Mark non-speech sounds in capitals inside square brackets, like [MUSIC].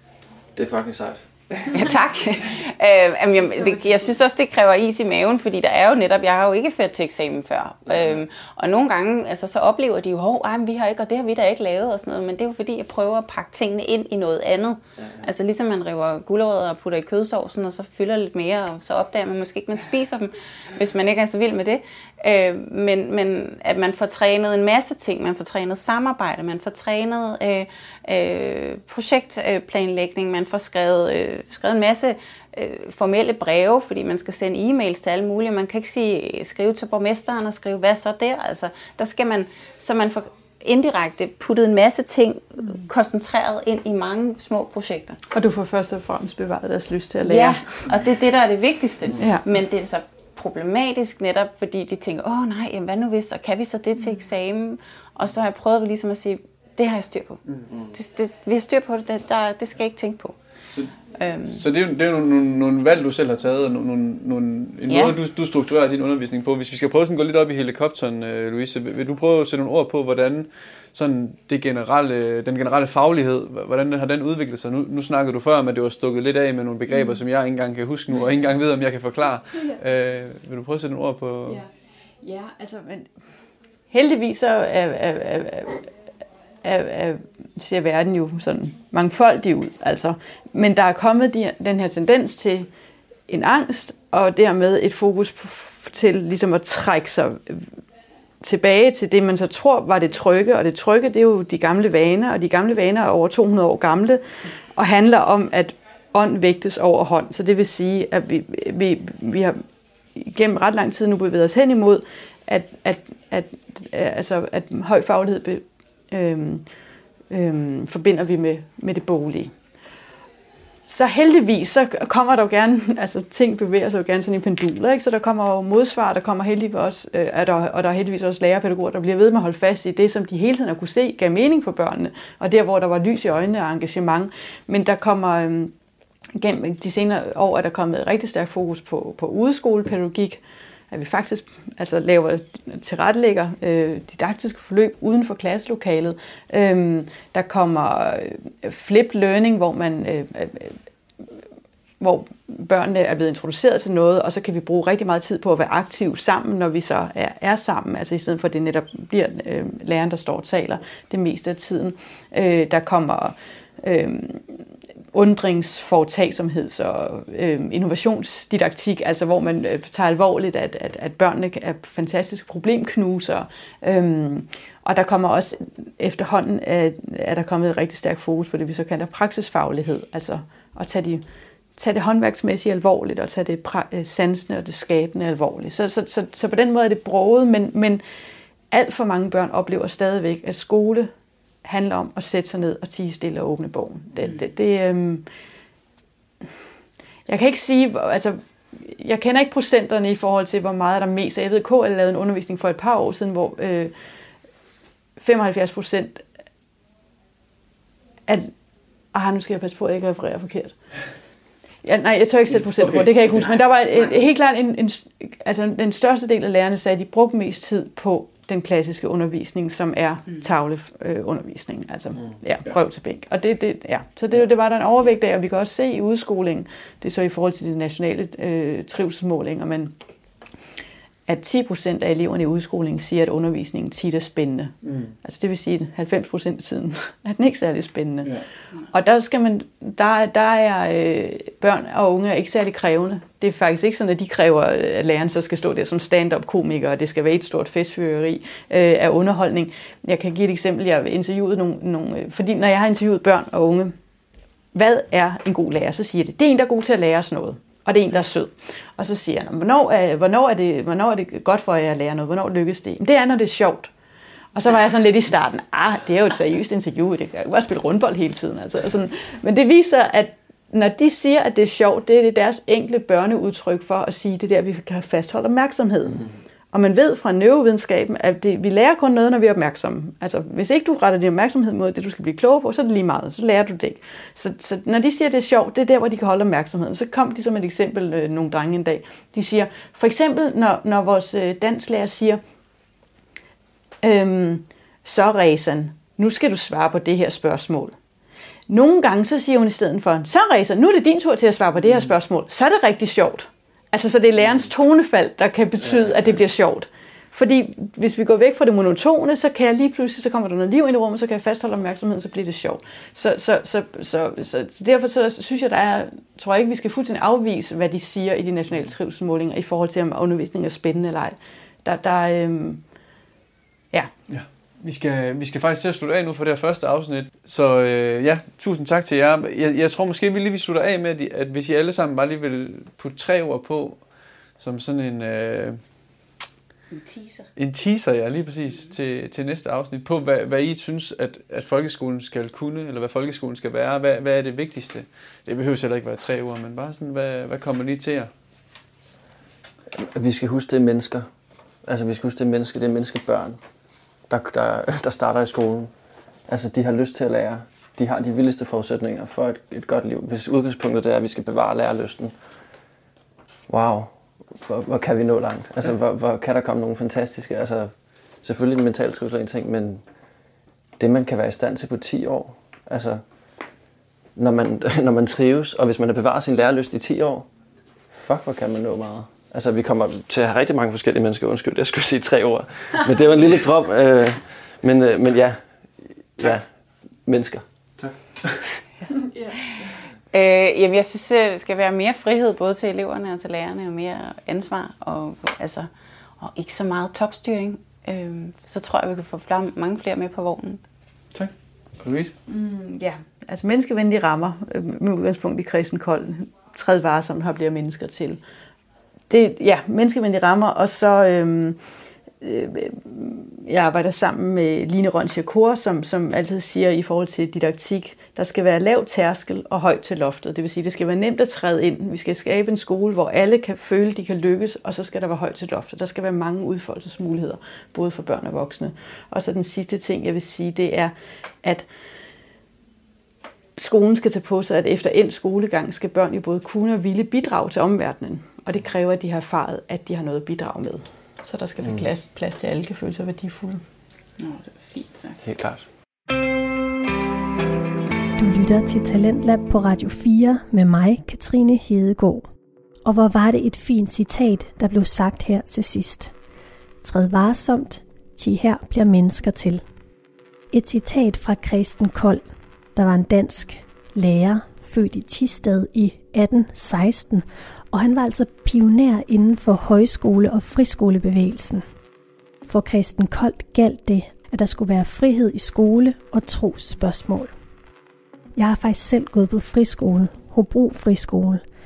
det er fucking sejt. [LAUGHS] Ja, tak. øh, jeg, det, jeg synes også, det kræver is i maven, fordi der er jo netop, jeg har jo ikke ført til eksamen før. Øh, og nogle gange, altså, så oplever de jo, at vi har ikke, og det har vi da ikke lavet og sådan noget, men det er jo fordi, jeg prøver at pakke tingene ind i noget andet. Ja, ja. Altså ligesom man river gulerødder og putter i kødsovsen, og så fylder lidt mere, og så opdager man måske ikke, man spiser dem, hvis man ikke er så vild med det. Øh, men, men at man får trænet en masse ting, man får trænet samarbejde, man får trænet øh, øh, projektplanlægning, man får skrevet, øh, skrevet en masse øh, formelle breve, fordi man skal sende e-mails til alle mulige. Man kan ikke sige, skrive til borgmesteren og skrive, hvad så der? Altså, der skal man, så man får indirekte puttet en masse ting koncentreret ind i mange små projekter. Og du får først og fremmest bevaret deres lyst til at lære. Ja, og det er det, der er det vigtigste. Ja. Men det er så problematisk netop, fordi de tænker, åh nej, jamen, hvad nu hvis, og kan vi så det til eksamen? Og så har jeg prøvet ligesom at sige, det har jeg styr på. Mm. Det, det, vi har styr på det, det, der, det skal jeg ikke tænke på. Så, øhm. så det, er, det er jo nogle, nogle valg, du selv har taget, og nogle, nogle, en ja. måde, du, du strukturerer din undervisning på. Hvis vi skal prøve at gå lidt op i helikopteren, øh, Louise, vil du prøve at sætte nogle ord på, hvordan sådan det generelle, den generelle faglighed, hvordan har den udviklet sig? Nu, nu snakkede du før om, at det var stukket lidt af med nogle begreber, mm. som jeg ikke engang kan huske nu, og ikke engang ved, om jeg kan forklare. Ja. Øh, vil du prøve at sætte nogle ord på... Ja, ja altså, men heldigvis så er, er, er, er, er, ser verden jo sådan mangfoldig ud. Altså. Men der er kommet de, den her tendens til en angst, og dermed et fokus på, til ligesom at trække sig tilbage til det, man så tror var det trygge, og det trygge, det er jo de gamle vaner, og de gamle vaner er over 200 år gamle, og handler om, at ånd vægtes over hånd. Så det vil sige, at vi, vi, vi har gennem ret lang tid nu bevæget os hen imod, at, at, at, altså, at høj faglighed øhm, øhm, forbinder vi med, med det bolige så heldigvis, så kommer der jo gerne, [LAUGHS] altså ting bevæger sig jo gerne sådan i penduler, ikke? så der kommer jo modsvar, der kommer heldigvis også, øh, er der, og der er heldigvis også lærerpædagoger, der bliver ved med at holde fast i det, som de hele tiden har kunne se gav mening for børnene, og der, hvor der var lys i øjnene og engagement. Men der kommer, øh, gennem de senere år, er der kommet rigtig stærkt fokus på, på udeskolepædagogik, at vi faktisk altså, laver tilrettelægger øh, didaktiske forløb uden for klasselokalet. Øhm, der kommer øh, flip learning, hvor man øh, øh, hvor børnene er blevet introduceret til noget, og så kan vi bruge rigtig meget tid på at være aktive sammen, når vi så er, er sammen, altså i stedet for at det netop bliver øh, læreren, der står og taler det meste af tiden. Øh, der kommer øh, undringsforetagsomheds- og øh, innovationsdidaktik, altså hvor man øh, tager alvorligt, at, at, at børnene er fantastiske problemknuser. Øh, og der kommer også efterhånden, at, øh, at der kommet et rigtig stærkt fokus på det, vi så kalder praksisfaglighed, altså at tage, de, tage det håndværksmæssigt alvorligt, og tage det pra- øh, sansende og det skabende alvorligt. Så, så, så, så på den måde er det broget, men, men alt for mange børn oplever stadigvæk, at skole handler om at sætte sig ned og tige stille og åbne bogen. Det, mm. det, det, øhm, jeg kan ikke sige, altså, jeg kender ikke procenterne i forhold til, hvor meget er der mest. Jeg ved, KL lavede en undervisning for et par år siden, hvor øh, 75 procent at, ah, nu skal jeg passe på, at jeg ikke refererer forkert. Ja, nej, jeg tør ikke sætte procent okay. på, det kan jeg ikke huske, men der var et, helt klart en, en, altså den største del af lærerne sagde, at de brugte mest tid på den klassiske undervisning, som er mm. tavleundervisning, øh, altså mm. ja, prøv til bænk. Og det, det, ja. Så det, det var der en overvægt af, og vi kan også se i udskolingen, det er så i forhold til de nationale øh, trivselsmålinger, men at 10 procent af eleverne i udskolingen siger, at undervisningen tit er spændende. Mm. Altså det vil sige, at 90 procent af tiden [LAUGHS] er den ikke særlig spændende. Ja. Og der, skal man, der, der er øh, børn og unge er ikke særlig krævende. Det er faktisk ikke sådan, at de kræver, at læreren så skal stå der som stand-up komiker, og det skal være et stort festfyreri øh, af underholdning. Jeg kan give et eksempel. Jeg har interviewet nogle, nogle, øh, fordi når jeg har interviewet børn og unge, hvad er en god lærer? Så siger det, det er en, der er god til at lære os noget og det er en, der er sød. Og så siger han, hvornår er, hvornår er, det, hvornår er det godt for jer at lære noget? Hvornår lykkes det? Det er, når det er sjovt. Og så var jeg sådan lidt i starten, ah, det er jo et seriøst interview, det kan jo bare spille rundbold hele tiden. Altså, sådan. Men det viser, at når de siger, at det er sjovt, det er det deres enkle børneudtryk for at sige, det der, vi kan fastholde opmærksomheden. Mm. Og man ved fra neurovidenskaben, at det, vi lærer kun noget, når vi er opmærksomme. Altså, hvis ikke du retter din opmærksomhed mod det, du skal blive klogere på, så er det lige meget. Så lærer du det ikke. Så, så når de siger, at det er sjovt, det er der, hvor de kan holde opmærksomheden. Så kom de som et eksempel, øh, nogle drenge en dag. De siger, for eksempel, når, når vores øh, danslærer siger, øhm, så Ræsen, nu skal du svare på det her spørgsmål. Nogle gange så siger hun i stedet for, så Ræsen, nu er det din tur til at svare på det her spørgsmål. Så er det rigtig sjovt. Altså, så det er lærerens tonefald, der kan betyde, at det bliver sjovt. Fordi hvis vi går væk fra det monotone, så kan jeg lige pludselig, så kommer der noget liv ind i rummet, så kan jeg fastholde opmærksomheden, så bliver det sjovt. Så, så, så, så, så, så derfor så synes jeg, der er, tror jeg ikke, vi skal fuldstændig afvise, hvad de siger i de nationale trivselsmålinger i forhold til, om undervisning er spændende eller ej. Der, der, øhm, ja. ja. Vi skal, vi skal faktisk til at slutte af nu for det her første afsnit. Så øh, ja, tusind tak til jer. Jeg, jeg tror måske, vi lige vil slutte af med, at, at hvis I alle sammen bare lige vil putte tre ord på, som sådan en... Øh, en teaser. En teaser, ja, lige præcis, mm. til, til næste afsnit, på hvad, hvad I synes, at, at folkeskolen skal kunne, eller hvad folkeskolen skal være. Hvad, hvad er det vigtigste? Det behøver heller ikke være tre ord, men bare sådan, hvad, hvad kommer lige til jer? Vi skal huske, det er mennesker. Altså, vi skal huske, det er mennesker, det er menneskebørn der, der, der starter i skolen. Altså, de har lyst til at lære. De har de vildeste forudsætninger for et, et godt liv. Hvis udgangspunktet er, at vi skal bevare lærerlysten. Wow, hvor, hvor kan vi nå langt? Altså, hvor, hvor kan der komme nogle fantastiske... Altså, selvfølgelig den mentale trivsel en ting, men det, man kan være i stand til på 10 år, altså, når man, [LAUGHS] når man trives, og hvis man har bevaret sin lærerlyst i 10 år, fuck, hvor kan man nå meget. Altså, vi kommer til at have rigtig mange forskellige mennesker. Undskyld, jeg skulle sige tre ord. Men det var en lille drøm. Øh, men, øh, men ja, ja, mennesker. Tak. [LAUGHS] ja. Øh, jamen, jeg synes, det skal være mere frihed både til eleverne og til lærerne, og mere ansvar, og, altså, og ikke så meget topstyring. Øh, så tror jeg, vi kan få flere, mange flere med på vognen. Tak. Louise? Mm, ja, altså menneskevenlige rammer øh, med udgangspunkt i Kristen Kold. Træd varsomt har bliver mennesker til det, ja, menneskevenlige rammer, og så Øh, øh, jeg arbejder sammen med Line Ronscher som, som altid siger i forhold til didaktik, der skal være lav tærskel og højt til loftet. Det vil sige, det skal være nemt at træde ind. Vi skal skabe en skole, hvor alle kan føle, de kan lykkes, og så skal der være højt til loftet. Der skal være mange udfoldelsesmuligheder, både for børn og voksne. Og så den sidste ting, jeg vil sige, det er, at skolen skal tage på sig, at efter en skolegang skal børn jo både kunne og ville bidrage til omverdenen. Og det kræver, at de har erfaret, at de har noget at bidrage med. Så der skal være mm. plads, plads til, at alle kan føle sig værdifulde. Nå, det er fint sagt. Helt klart. Du lytter til Talentlab på Radio 4 med mig, Katrine Hedegaard. Og hvor var det et fint citat, der blev sagt her til sidst. Træd varsomt, til her bliver mennesker til. Et citat fra Kristen Kold, der var en dansk lærer, født i Tisted i 1816, og han var altså pioner inden for højskole- og friskolebevægelsen. For Christen Koldt galt det, at der skulle være frihed i skole og trosspørgsmål. Jeg har faktisk selv gået på friskole, Hobro Friskole,